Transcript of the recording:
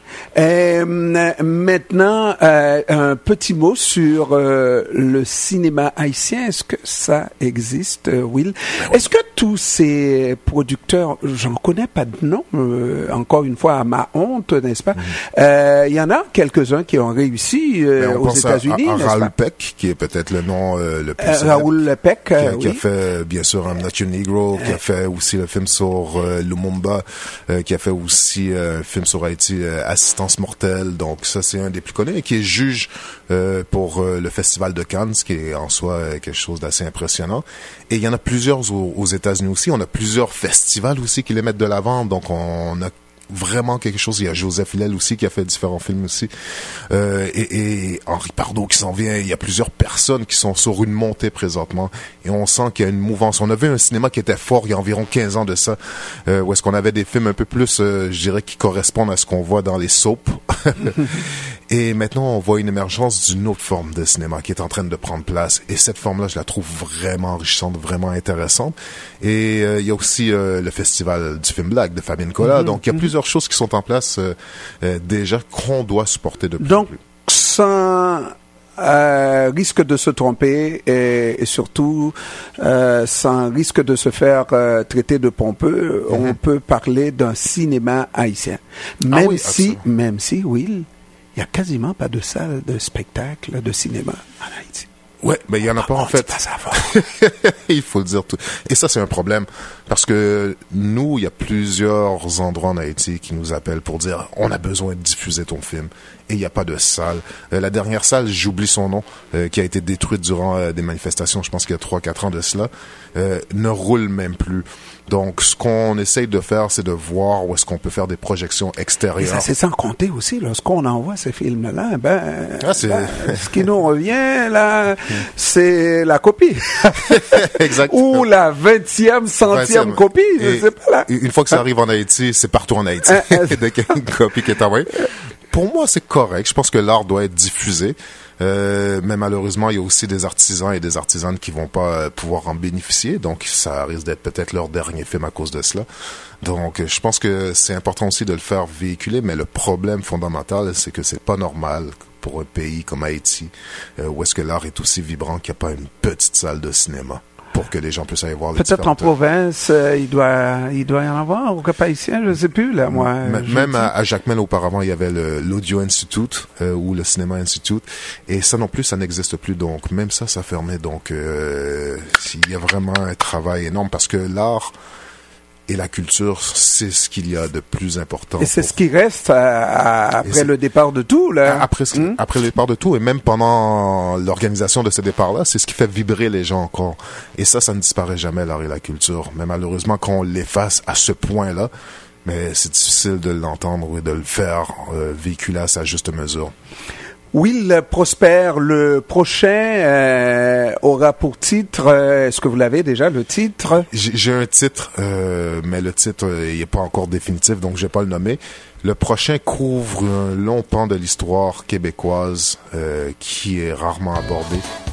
Euh, maintenant, euh, un petit mot sur euh, le cinéma haïtien. Est-ce que ça existe, euh, Will? Ben Est-ce que tous ces producteurs, j'en connais pas de nom, euh, encore une fois à ma honte, n'est-ce pas? Mm. Il y en a quelques-uns qui ont réussi ben aux États-Unis. Raoul Peck, qui est peut-être le nom le plus Raoul Peck, qui, a, oui. qui a fait bien sûr I'm Not Your Negro, qui a fait aussi le film sur Lumumba, qui a fait aussi un film sur Haïti assistance mortelle. Donc ça, c'est un des plus connus et qui est juge euh, pour euh, le Festival de Cannes, ce qui est en soi euh, quelque chose d'assez impressionnant. Et il y en a plusieurs aux, aux États-Unis aussi. On a plusieurs festivals aussi qui les mettent de l'avant. Donc on a vraiment quelque chose. Il y a Joseph Hillel aussi qui a fait différents films aussi. Euh, et, et, Henri Pardo qui s'en vient. Il y a plusieurs personnes qui sont sur une montée présentement. Et on sent qu'il y a une mouvance. On avait un cinéma qui était fort il y a environ 15 ans de ça, euh, où est-ce qu'on avait des films un peu plus, euh, je dirais, qui correspondent à ce qu'on voit dans les soaps. Et maintenant, on voit une émergence d'une autre forme de cinéma qui est en train de prendre place. Et cette forme-là, je la trouve vraiment enrichissante, vraiment intéressante. Et euh, il y a aussi euh, le festival du film black de Fabien Cola. Mm -hmm. Donc, il y a plusieurs choses qui sont en place euh, euh déjà qu'on doit supporter de plus Donc, en plus. sans euh, risque de se tromper et, et surtout euh, sans risque de se faire euh, traiter de pompeux, mm -hmm. on peut parler d'un cinéma haïtien. Même ah oui, si, absolument. même si, Will, il n'y a quasiment pas de salle de spectacle, de cinéma en Haïti. Ouais, mais il y en a pas ah, en fait. Pas ça il faut le dire tout. Et ça c'est un problème parce que nous, il y a plusieurs endroits en Haïti qui nous appellent pour dire on a besoin de diffuser ton film et il n'y a pas de salle. Euh, la dernière salle, j'oublie son nom, euh, qui a été détruite durant euh, des manifestations, je pense qu'il y a trois quatre ans de cela, euh, ne roule même plus. Donc, ce qu'on essaye de faire, c'est de voir où est-ce qu'on peut faire des projections extérieures. ça, c'est sans compter aussi, lorsqu'on envoie ces films-là, ben, ah, ben, ce qui nous revient, là, c'est la copie. Exactement. Ou la vingtième, centième copie, je sais pas là. Une fois que ça arrive en Haïti, c'est partout en Haïti. A une copie qui est envoyée. Pour moi, c'est correct. Je pense que l'art doit être diffusé. Euh, mais malheureusement, il y a aussi des artisans et des artisanes qui vont pas euh, pouvoir en bénéficier. Donc, ça risque d'être peut-être leur dernier film à cause de cela. Donc, je pense que c'est important aussi de le faire véhiculer. Mais le problème fondamental, c'est que c'est pas normal pour un pays comme Haïti, euh, où est-ce que l'art est aussi vibrant qu'il n'y a pas une petite salle de cinéma pour que les gens puissent aller voir les Peut-être en province, euh, il doit, il doit y en avoir, ou pas ici, je sais plus, là, moi. M- Même à, à Jacmel auparavant, il y avait l'Audio Institute euh, ou le Cinéma Institute, et ça non plus, ça n'existe plus. Donc même ça, ça fermait. Donc euh, il y a vraiment un travail énorme parce que l'art et la culture, c'est ce qu'il y a de plus important. Et c'est pour- ce qui reste à- à- après le départ de tout, là. après, Hmm? après le départ de tout, et même pendant l'organisation de ce départ-là, c'est ce qui fait vibrer les gens encore. Et ça, ça ne disparaît jamais, l'art et la culture. Mais malheureusement, quand on l'efface à ce point-là, mais c'est difficile de l'entendre et de le faire euh, véhiculer à sa juste mesure. Will Prosper, le prochain euh, aura pour titre, euh, est-ce que vous l'avez déjà, le titre? J'ai un titre, euh, mais le titre euh, il est pas encore définitif, donc je vais pas le nommer. Le prochain couvre un long pan de l'histoire québécoise euh, qui est rarement abordé